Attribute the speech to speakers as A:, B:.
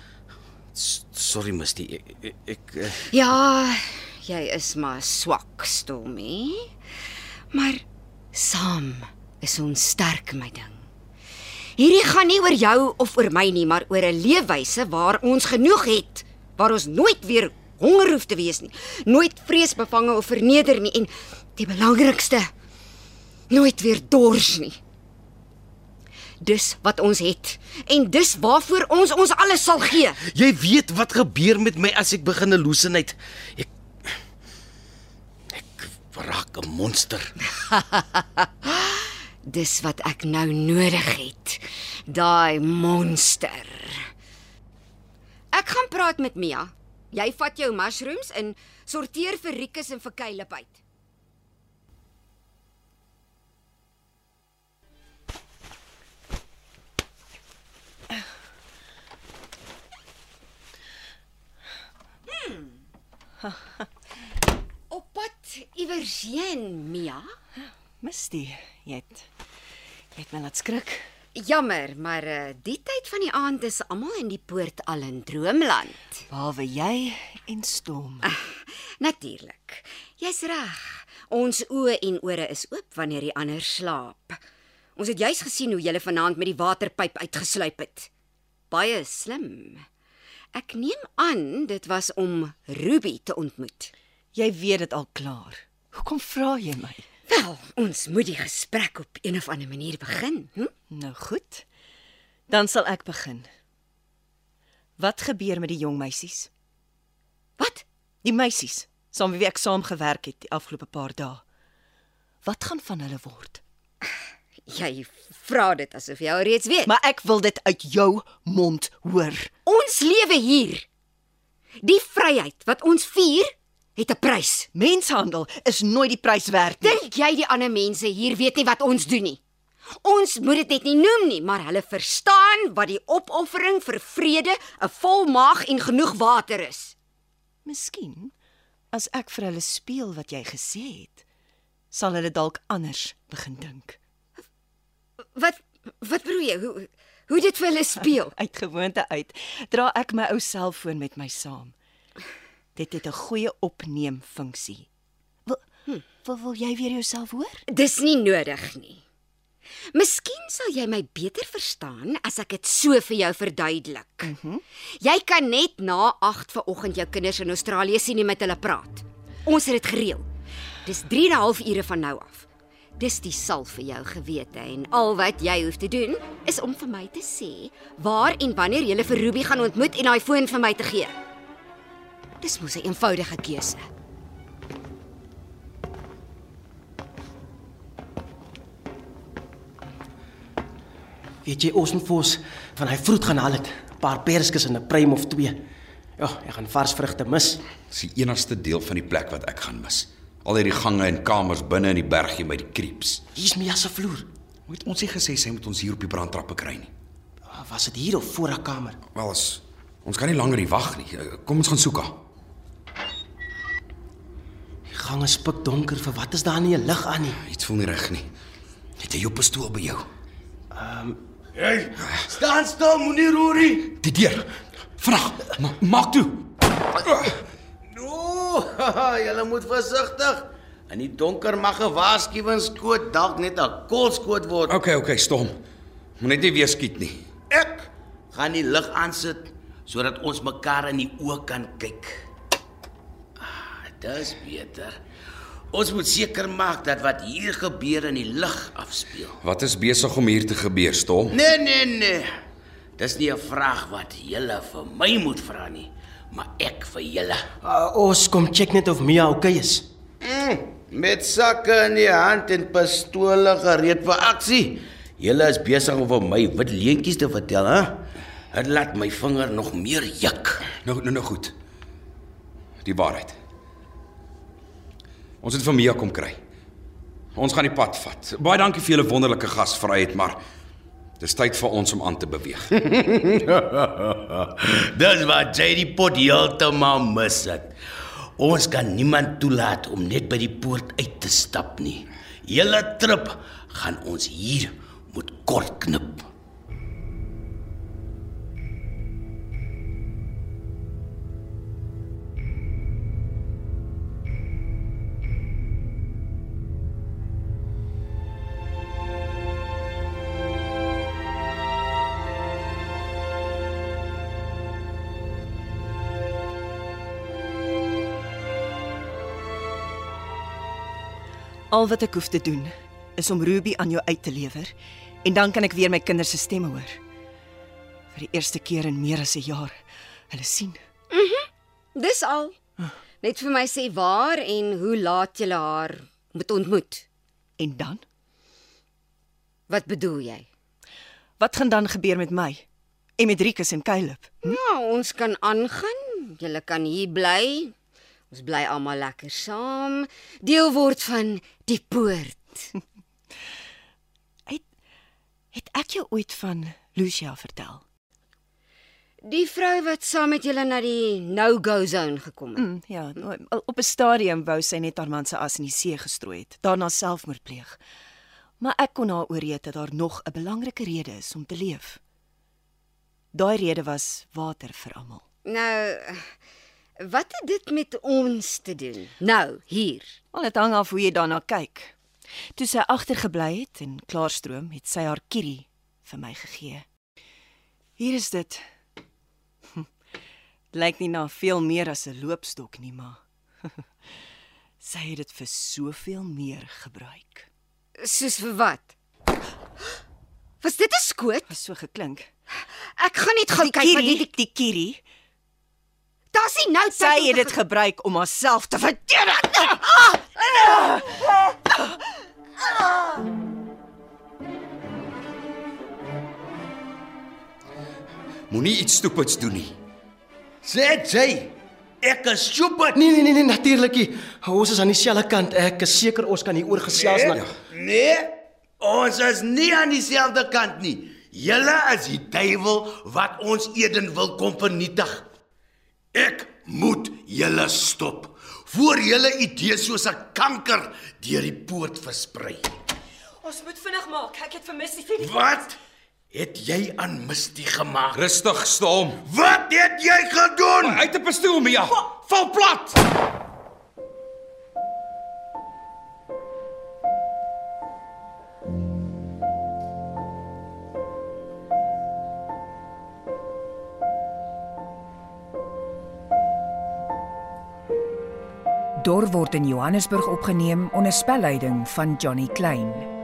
A: S- Sorry, Misty. Ek ek, ek eh,
B: Ja, jy is maar swak, Stommie. Maar saam is ons sterk, my ding. Hierdie gaan nie oor jou of oor my nie, maar oor 'n leefwyse waar ons genoeg het, waar ons nooit weer honger hoef te wees nie, nooit vreesbevange of verneder nie en die belangrikste, nooit weer dors nie. Dis wat ons het en dis waarvoor ons ons alles sal gee.
A: jy weet wat gebeur met my as ek begin hallucinate. Ek ek raak 'n monster.
B: Dis wat ek nou nodig het. Daai monster. Ek gaan praat met Mia. Jy vat jou mushrooms en sorteer vir Rikus en vir Caleb uit. Op pad iewers heen, Mia.
C: Misty, jy het jy het my laat skrik.
B: Jammer, maar uh, die tyd van die aand is almal in die poort al in droomland.
C: Behalwe jy en Storm.
B: Natuurlik. Jy's reg. Ons oë en ore is oop wanneer die ander slaap. Ons het juis gesien hoe jy vanaand met die waterpyp uitgesluip het. Baie slim. Ek neem aan dit was om Ruby te ontmoet.
C: Jy weet dit al klaar. Hoekom vra jy my?
B: Wel, ons moet die gesprek op een of ander manier begin. Hm?
C: Nou goed. Dan sal ek begin. Wat gebeur met die jong meisies?
B: Wat?
C: Die meisies saam wie ek saam gewerk het die afgelope paar dae. Wat gaan van hulle word?
B: Jy vra dit asof jy al reeds weet.
C: Maar ek wil dit uit jou mond hoor.
B: Ons lewe hier. Die vryheid wat ons vier, het 'n prys.
C: Menshandel is nooit die prys werd nie.
B: Dink jy die ander mense hier weet nie wat ons doen nie? Ons moet dit net nie noem nie, maar hulle verstaan wat die opoffering vir vrede, 'n vol maag en genoeg water is.
C: Miskien as ek vir hulle speel wat jy gesê het, sal hulle dalk anders begin dink.
B: Wat wat bedoel jy? Hoe hoe dit vir hulle speel?
C: Uit gewoonte uit dra ek my ou selfoon met my saam. Dit het 'n goeie opneem funksie. Wil wil, wil jy weer jouself hoor?
B: Dis nie nodig nie. Miskien sal jy my beter verstaan as ek dit so vir jou verduidelik. Mm -hmm. Jy kan net na 8 vanoggend jou kinders in Australië sien en met hulle praat. Ons het dit gereël. Dis 3 en 'n half ure van nou af. Dis die sal vir jou gewete en al wat jy hoef te doen is om vir my te sê waar en wanneer jy vir Ruby gaan ontmoet en daai foon vir my te gee. Dis mos 'n eenvoudige keuse.
D: Weet jy ons moet vir ons van hy vroet gaan haal het. 'n Paar perskes en 'n prym of twee. Ja, ek gaan vars vrugte mis.
E: Dis die enigste deel van die plek wat ek gaan mis. Al hierdie gange en kamers binne in die bergie met die creeps.
D: Hier's Mia se vloer.
E: Moet ons nie gesê sy moet ons hier op die brandtrappe kry nie.
D: Ah, Was dit hier of voor haar kamer?
E: Wel as ons kan nie langer hier wag nie. Eh, Kom ons gaan soek haar.
D: Die gang is pikdonker. Vir wat is daar nie 'n lig aan nie?
E: Iets voel nie reg nie. Het jy jou pistool by jou?
A: Staan stil, moenie roer nie.
E: Die deur. Vinnig, ma maak toe.
A: Ooh, julle moet versigtig. In die donker mag 'n waarskuwingsskoot dalk net 'n kolskoot word.
E: Okay, okay, stom. Moet net nie weer skiet nie.
A: Ek gaan die lig aansit sodat ons mekaar in die oë kan kyk. Ah, dis beter. Ons moet seker maak dat wat hier gebeur in die lig afspeel.
E: Wat is besig om hier te gebeur, stom?
A: Nee, nee, nee. Dis nie 'n vraag wat julle vir my moet vra nie, maar ek vir julle.
D: Uh, ons kom check net of Mia oukei okay is.
A: Mm, met sakke in die hand en pistole gereed vir aksie. Julle is besig om vir my wit leentjies te vertel, hè? Dit laat my vinger nog meer juk.
E: Nou nou nou goed. Die waarheid. Ons het vir Mia kom kry. Ons gaan die pad vat. Baie dankie vir julle wonderlike gasvryheid, maar dis tyd vir ons om aan te beweeg.
A: Dis wat JD Pot heeltemal mis het. Ons kan niemand toelaat om net by die poort uit te stap nie. Hele trip gaan ons hier moet kort knip.
C: Al wat ek hoef te doen is om Ruby aan jou uit te lewer en dan kan ek weer my kinders se stemme hoor. Vir die eerste keer in meer as 'n jaar. Hulle sien.
B: Dis al. Net vir my sê waar en hoe laat jy haar moet ontmoet.
C: En dan?
B: Wat bedoel jy?
C: Wat gaan dan gebeur met my? En met Rikus en Caleb?
B: Ja, ons kan aangaan. Julle kan hier bly. Ons bly almal lekker saam, deel word van die poort.
C: Het ek jou ooit van Lucia vertel?
B: Die vrou wat saam met julle na die no-go zone gekom het.
C: Mm, ja, o- op 'n stadium wou sy net haar man se as in die see gestrooi het, daarna selfmoord pleeg. Maar ek kon haar ooreed dat daar nog 'n belangrike rede is om te leef. Daai rede was water vir almal.
B: Nou, wat het dit met ons te doen? Nou, hier.
C: Al dit hang af hoe jy daarna kyk. Toe sy agtergebly het en klaarstroom, het sy haar kierie vir my gegee. Hier is dit. Hm, Lyk nie na veel meer as 'n loopstok nie, maar sy het dit vir soveel meer gebruik.
B: Soos vir wat? Was dit 'n skoot?
C: Was so geklink.
B: Ek gaan net gaan kyk wat
C: die,
B: hierdie
C: die kierie,
B: Daar's nie nou tyd
C: sy
B: om
C: het
B: te
C: dit gebruik om haarself te verdedig.
E: Moenie iets stupids doen nie.
A: Sê jy, ek is stupid.
D: Nee nee nee, nee natuurlik. nie. Ons is aan dieselfde kant. Ek is seker ons kan hier oor gesels maar
A: nee, ons is nie aan dieselfde kant nie. Julle is die duiwel wat ons Eden wil kom vernietig. Ek moet julle stop voor julle idees soos 'n kanker deur die poort versprei.
C: Ons moet vinnig maak. Ek het vermis die video.
A: Wat het jy aan Misty gemaak?
E: Rustig, stom.
A: Wat het jy gedoen?
E: Uit 'n pistool, Mia. Val plat.
F: Dor word in Johannesburg opgeneem onder spelleiding van Johnny Klein.